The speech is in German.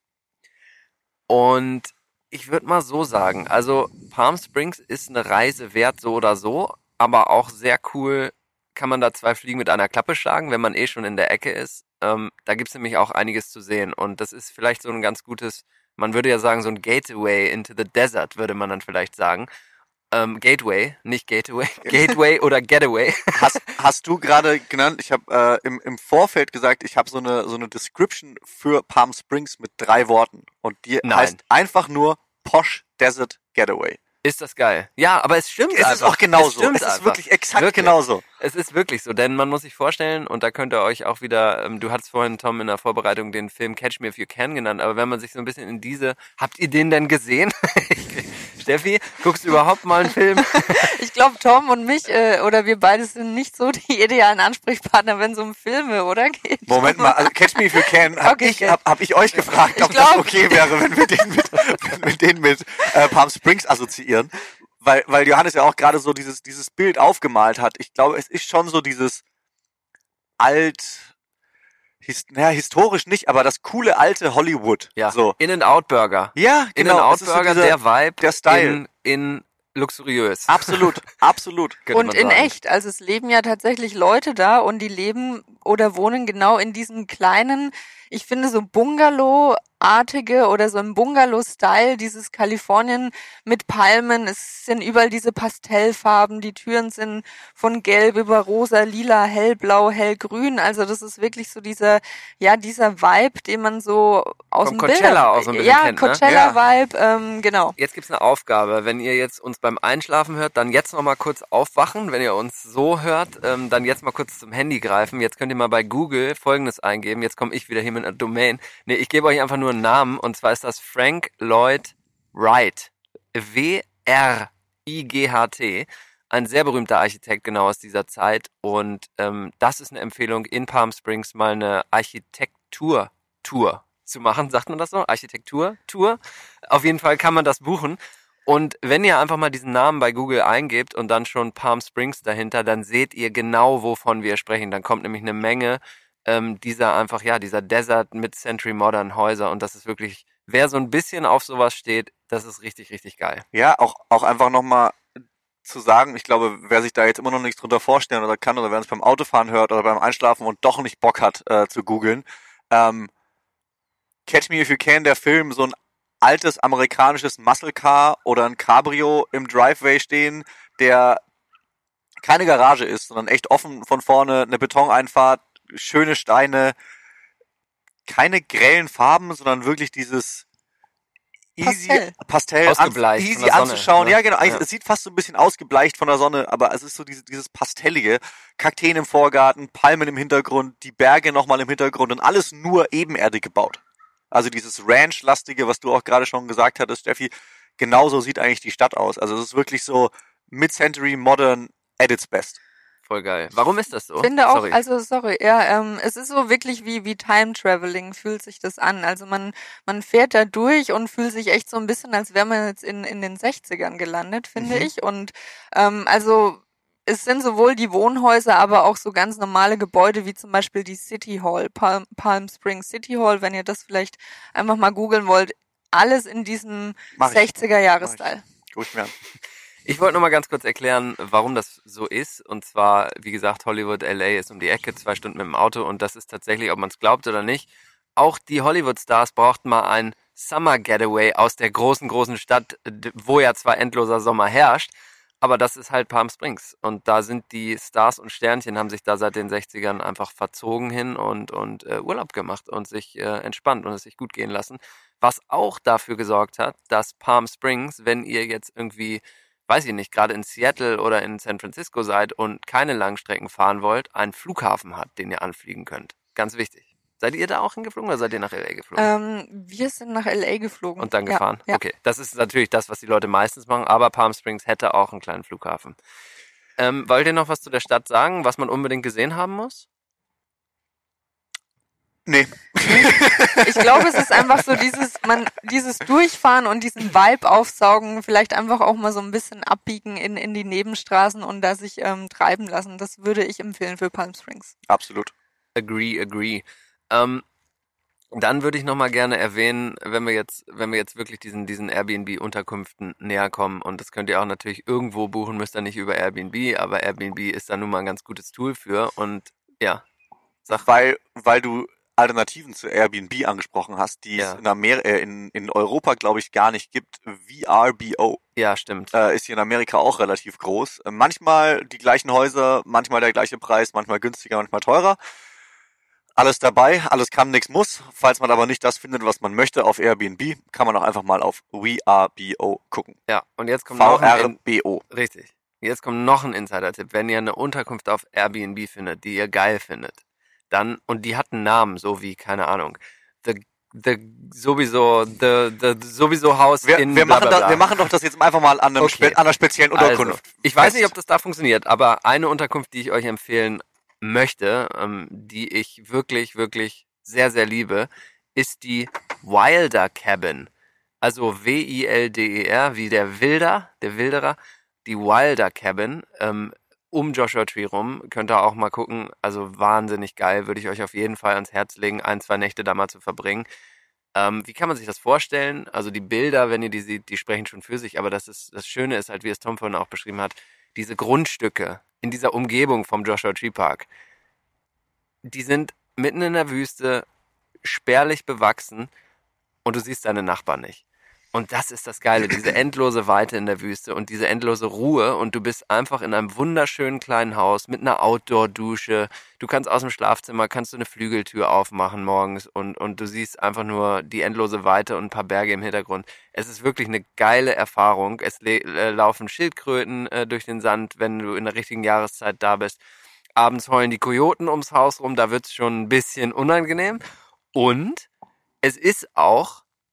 und ich würde mal so sagen, also Palm Springs ist eine Reise wert, so oder so, aber auch sehr cool kann man da zwei Fliegen mit einer Klappe schlagen, wenn man eh schon in der Ecke ist. Ähm, da gibt's nämlich auch einiges zu sehen und das ist vielleicht so ein ganz gutes, man würde ja sagen, so ein Gateway into the desert, würde man dann vielleicht sagen. Ähm, Gateway, nicht Gateway, Gateway oder Getaway. Hast, hast du gerade genannt, ich habe äh, im, im Vorfeld gesagt, ich habe so eine, so eine Description für Palm Springs mit drei Worten und die Nein. heißt einfach nur Posh Desert Getaway. Ist das geil? Ja, aber es stimmt Es ist einfach. auch genauso. Es, stimmt es ist einfach. wirklich exakt Wirklich. genauso. Es ist wirklich so, denn man muss sich vorstellen, und da könnt ihr euch auch wieder, ähm, du hattest vorhin, Tom, in der Vorbereitung den Film Catch Me If You Can genannt, aber wenn man sich so ein bisschen in diese, habt ihr den denn gesehen? Steffi, guckst du überhaupt mal einen Film? Ich glaube, Tom und mich äh, oder wir beide sind nicht so die idealen Ansprechpartner, wenn es um Filme, oder? Geht. Moment mal, also Catch Me If You Can, hab, Okay, ich, hab, hab ich euch gefragt, ob Ich das glaub- okay wäre, wenn wir den mit, wenn wir den mit äh, Palm Springs assoziieren. Weil, weil Johannes ja auch gerade so dieses, dieses Bild aufgemalt hat. Ich glaube, es ist schon so dieses alt, his, naja, historisch nicht, aber das coole alte Hollywood. Ja, So. In-N-Out-Burger. Ja, genau. es ist so In-N-Out-Burger, dieser- der Vibe der Style. in, in luxuriös. Absolut, absolut. Und in sagen. echt, also es leben ja tatsächlich Leute da und die leben oder wohnen genau in diesen kleinen, ich finde so Bungalow-artige oder so im Bungalow-Style, dieses Kalifornien mit Palmen, es sind überall diese Pastellfarben, die Türen sind von gelb über rosa, lila, hellblau, hellgrün, also das ist wirklich so dieser, ja, dieser Vibe, den man so aus Vom dem Coachella Bilder, auch so ein bisschen ja, kennt, ne? Coachella-Vibe, ähm, genau. Jetzt gibt's eine Aufgabe. Wenn ihr jetzt uns beim Einschlafen hört, dann jetzt noch mal kurz aufwachen. Wenn ihr uns so hört, ähm, dann jetzt mal kurz zum Handy greifen. Jetzt könnt ihr mal bei Google Folgendes eingeben. Jetzt komme ich wieder hier mit einer Domain. Nee, ich gebe euch einfach nur einen Namen und zwar ist das Frank Lloyd Wright. W-R-I-G-H-T. Ein sehr berühmter Architekt genau aus dieser Zeit und ähm, das ist eine Empfehlung in Palm Springs mal eine Architektur Tour zu machen. Sagt man das so? Architektur Tour. Auf jeden Fall kann man das buchen. Und wenn ihr einfach mal diesen Namen bei Google eingebt und dann schon Palm Springs dahinter, dann seht ihr genau, wovon wir sprechen. Dann kommt nämlich eine Menge ähm, dieser einfach, ja, dieser Desert mit Century Modern Häuser. Und das ist wirklich, wer so ein bisschen auf sowas steht, das ist richtig, richtig geil. Ja, auch, auch einfach nochmal zu sagen, ich glaube, wer sich da jetzt immer noch nichts drunter vorstellen oder kann oder wer es beim Autofahren hört oder beim Einschlafen und doch nicht Bock hat äh, zu googeln, ähm, Catch Me If You Can, der Film, so ein altes amerikanisches Muscle Car oder ein Cabrio im Driveway stehen, der keine Garage ist, sondern echt offen von vorne, eine Betoneinfahrt, schöne Steine, keine grellen Farben, sondern wirklich dieses easy Pastell. Pastell, Ausgebleicht easy der Sonne, anzuschauen. ne? Ja, genau. Ja. Es sieht fast so ein bisschen ausgebleicht von der Sonne, aber es ist so dieses, dieses Pastellige. Kakteen im Vorgarten, Palmen im Hintergrund, die Berge nochmal im Hintergrund und alles nur ebenerdig gebaut. Also dieses Ranch-lastige, was du auch gerade schon gesagt hattest, Steffi, genauso sieht eigentlich die Stadt aus. Also es ist wirklich so Mid-Century Modern at its best. Voll geil. Warum ist das so? finde auch, Sorry. also sorry, ja, ähm, es ist so wirklich wie wie Time Traveling fühlt sich das an. Also man man fährt da durch und fühlt sich echt so ein bisschen, als wäre man jetzt in in den 60ern gelandet, finde Mhm. ich. Und ähm, also es sind sowohl die Wohnhäuser, aber auch so ganz normale Gebäude wie zum Beispiel die City Hall, Palm, Palm Springs City Hall, wenn ihr das vielleicht einfach mal googeln wollt. Alles in diesem Mach ich. 60er Jahres-Style. Guck ich mir an. Ich wollte noch mal ganz kurz erklären, warum das so ist. Und zwar, wie gesagt, Hollywood, LA ist um die Ecke, zwei Stunden mit dem Auto. Und das ist tatsächlich, ob man es glaubt oder nicht, auch die Hollywood-Stars brauchten mal ein Summer Getaway aus der großen, großen Stadt, wo ja zwar endloser Sommer herrscht, aber das ist halt Palm Springs. Und da sind die Stars und Sternchen, haben sich da seit den 60ern einfach verzogen hin und, und äh, Urlaub gemacht und sich äh, entspannt und es sich gut gehen lassen. Was auch dafür gesorgt hat, dass Palm Springs, wenn ihr jetzt irgendwie weiß ich nicht, gerade in Seattle oder in San Francisco seid und keine Langstrecken fahren wollt, einen Flughafen hat, den ihr anfliegen könnt. Ganz wichtig. Seid ihr da auch hingeflogen oder seid ihr nach LA geflogen? Ähm, wir sind nach LA geflogen. und dann Ja, gefahren? Ja, Okay, das ist natürlich das, was die Leute meistens machen, aber Palm Springs hätte auch einen kleinen Flughafen. Ähm, wollt ihr noch was zu der Stadt sagen, was man unbedingt gesehen haben muss? Nee. Ich glaube, es ist einfach so dieses, man, dieses Durchfahren und diesen Vibe aufsaugen, vielleicht einfach auch mal so ein bisschen abbiegen in, in die Nebenstraßen und da sich ähm, treiben lassen. Das würde ich empfehlen für Palm Springs. Absolut. Agree, agree. Ähm, dann würde ich noch mal gerne erwähnen, wenn wir jetzt, wenn wir jetzt wirklich diesen, diesen Airbnb-Unterkünften näher kommen, und das könnt ihr auch natürlich irgendwo buchen, müsst ihr nicht über Airbnb, aber Airbnb ist da nun mal ein ganz gutes Tool für und ja, sag, Weil, weil du Alternativen zu Airbnb angesprochen hast, die Ja. es in, Amer äh, in, in Europa, glaube ich, gar nicht gibt. VRBO ja, stimmt. äh, ist hier in Amerika auch relativ groß. Äh, manchmal die gleichen Häuser, manchmal der gleiche Preis, manchmal günstiger, manchmal teurer. Alles dabei, alles kann, nichts muss. Falls man aber nicht das findet, was man möchte auf Airbnb, kann man auch einfach mal auf VRBO gucken. Ja, und jetzt kommt noch ein, VRBO. richtig. Jetzt kommt noch ein Insider-Tipp. Wenn ihr eine Unterkunft auf Airbnb findet, die ihr geil findet, dann, und die hat einen Namen, so wie, keine Ahnung, the, the, sowieso, the, the, sowieso Haus Wir, in wir, machen da, wir machen doch das jetzt einfach mal an, einem Okay. spe an einer speziellen Unterkunft. Also, ich weiß nicht, ob das da funktioniert, aber eine Unterkunft, die ich euch empfehlen möchte, ähm, die ich wirklich, wirklich sehr, sehr liebe, ist die Wilder Cabin. Also W-I-L-D-E-R, wie der Wilder, der Wilderer, die Wilder Cabin, ähm, um Joshua Tree rum. Könnt ihr auch mal gucken. Also wahnsinnig geil, würde ich euch auf jeden Fall ans Herz legen, ein, zwei Nächte da mal zu verbringen. Ähm, wie kann man sich das vorstellen? Also die Bilder, wenn ihr die seht, die sprechen schon für sich, aber das ist, das Schöne ist halt, wie es Tom vorhin auch beschrieben hat, diese Grundstücke in dieser Umgebung vom Joshua Tree Park, die sind mitten in der Wüste, spärlich bewachsen und du siehst deine Nachbarn nicht. Und das ist das Geile, diese endlose Weite in der Wüste und diese endlose Ruhe und du bist einfach in einem wunderschönen kleinen Haus mit einer Outdoor-Dusche. Du kannst aus dem Schlafzimmer, kannst du eine Flügeltür aufmachen morgens und, und du siehst einfach nur die endlose Weite und ein paar Berge im Hintergrund. Es ist wirklich eine geile Erfahrung. Es äh, laufen Schildkröten äh, durch den Sand, wenn du in der richtigen Jahreszeit da bist. Abends heulen die Kojoten ums Haus rum, da wird's schon ein bisschen unangenehm. Und es ist auch